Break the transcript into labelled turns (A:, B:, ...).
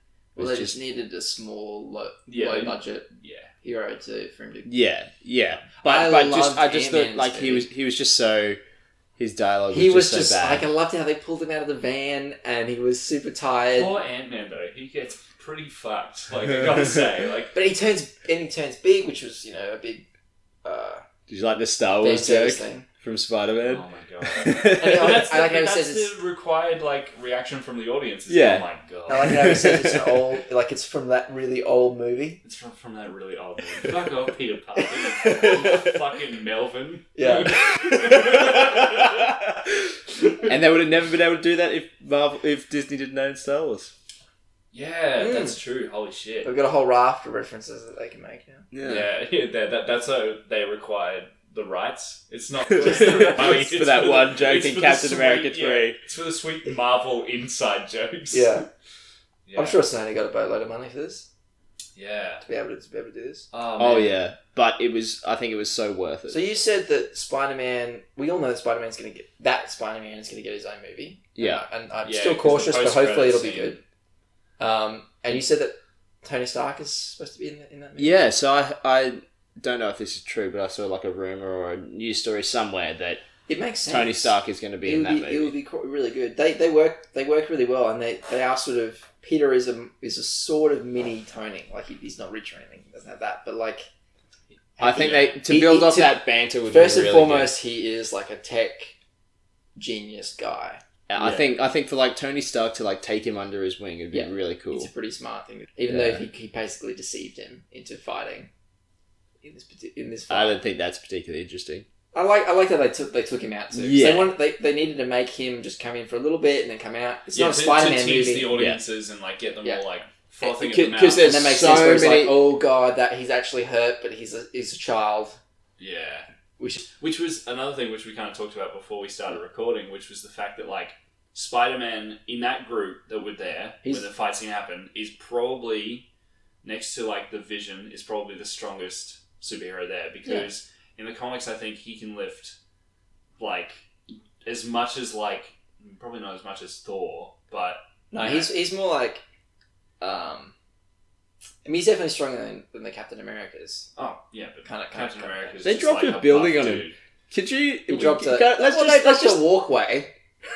A: Well,
B: was
A: they
B: just-
A: just, needed a small, low,
C: yeah,
A: low budget
C: yeah.
A: hero to for him to.
B: Yeah, yeah. But
A: I
B: but just
A: loved
B: I just thought
A: Ant-Man's
B: like he
A: movie.
B: was he was just so his dialogue Oh, was
A: He was
B: just,
A: just
B: so
A: like
B: bad.
A: I loved how they pulled him out of the van, and he was super tired.
C: Poor Ant Man though, he gets pretty fucked. Like I gotta say, like
A: But he turns and he turns big, which was you know a big uh,
B: Did you like the Star
A: fan
B: Wars joke
A: service thing. Oh.
B: from
C: oh
B: Spider
C: my god.
B: Man?
A: I
C: But that's the,
A: I like how he
C: that's
A: says it's-
C: the required like reaction from the audience. Is,
B: Yeah.
C: Oh my god.
A: I like how he says it's an old, like it's from that really old movie.
C: It's from, from that really old movie. Fuck off, Peter Parker. fucking Melvin.
A: Yeah.
B: and they would have never been able to do that if Marvel if Disney didn't own Star Wars.
C: Yeah,
A: Mm.
C: that's true. Holy shit.
A: We've got a whole raft of references that they can make now.
C: Yeah, yeah that, that, that's how they required the rights. It's not just the money,
B: It's
C: it's
B: for that
C: the-
B: one joke
C: it's
B: in
C: for the
B: Captain
C: sweet-
B: America
C: yeah,
B: three.
C: it's for the sweet Marvel inside jokes.
A: Yeah.
C: yeah.
A: I'm sure Sony got a boatload of money for this
C: Yeah.
A: to be able to, to be able to do this.
B: Oh
C: man.
B: yeah, but it was. I think it was so worth it.
A: So you said that Spider-Man. We all know that Spider-Man's going to get that Spider-Man is going to get his own movie. Uh,
B: yeah,
A: and I'm
C: Yeah,
A: still
C: 'cause the
A: cautious, but hopefully
C: post-credits
A: it'll be
C: scene.
A: good. Um, and you said that Tony Stark is supposed to be in, in that movie.
B: yeah. So I I don't know if this is true, but I saw like a rumor or a news story somewhere that
A: it makes sense.
B: Tony Stark is going to be
A: it
B: in
A: would
B: that
A: be, It
B: movie.
A: would be qu- really good. They they work they work really well, and they, they are sort of Peter is a is a sort of mini Tony. Like he, he's not rich or anything, he doesn't have that, but like
B: I
A: he-
B: think they to
A: he-
B: build
A: he-
B: off
A: to-
B: that banter would
A: first
B: be
A: and
B: really
A: foremost he is like a tech genius guy
B: I
C: Yeah.
B: think I think for like Tony Stark to like take him under his wing would be
A: Yeah.
B: really cool.
A: It's a pretty smart thing, even
B: Yeah.
A: though he, he basically deceived him into fighting in this parti- in this
B: I
A: fight.
B: don't think that's particularly interesting.
A: I like I like that they took they took him out too. 'Cause
B: Yeah.
A: They, wanted, they they needed to make him just come in for a little bit and then come out. It's
C: yeah,
A: not a
C: to,
A: Spider
C: to
A: Man
C: tease
A: movie.
C: the audiences and like get them
A: Yeah.
C: all like frothing at the mouth.
B: Because
A: and
B: there's
A: that makes
B: so
A: sense where it's
B: many.
A: like, oh god, that he's actually hurt, but he's a he's a child.
C: yeah.
A: Which
C: Which was another thing which we kind of talked about before we started recording, which was the fact that like Spider Man in that group that were there
A: He's-
C: when the fight scene happened is probably next to like the Vision is probably the strongest superhero there because in the comics I think he can lift like as much as like probably not as much as Thor, but
A: no, he's he's more like, um, I mean, he's definitely stronger than, than the Captain America's.
C: oh yeah, but
A: Kinda- kinda-
C: Captain America.
B: They dropped a building on him. Could you?
A: He dropped a Oh,
B: Can- Let's
A: well,
B: just,
A: they
B: let's
A: dropped
B: just
A: a walkway.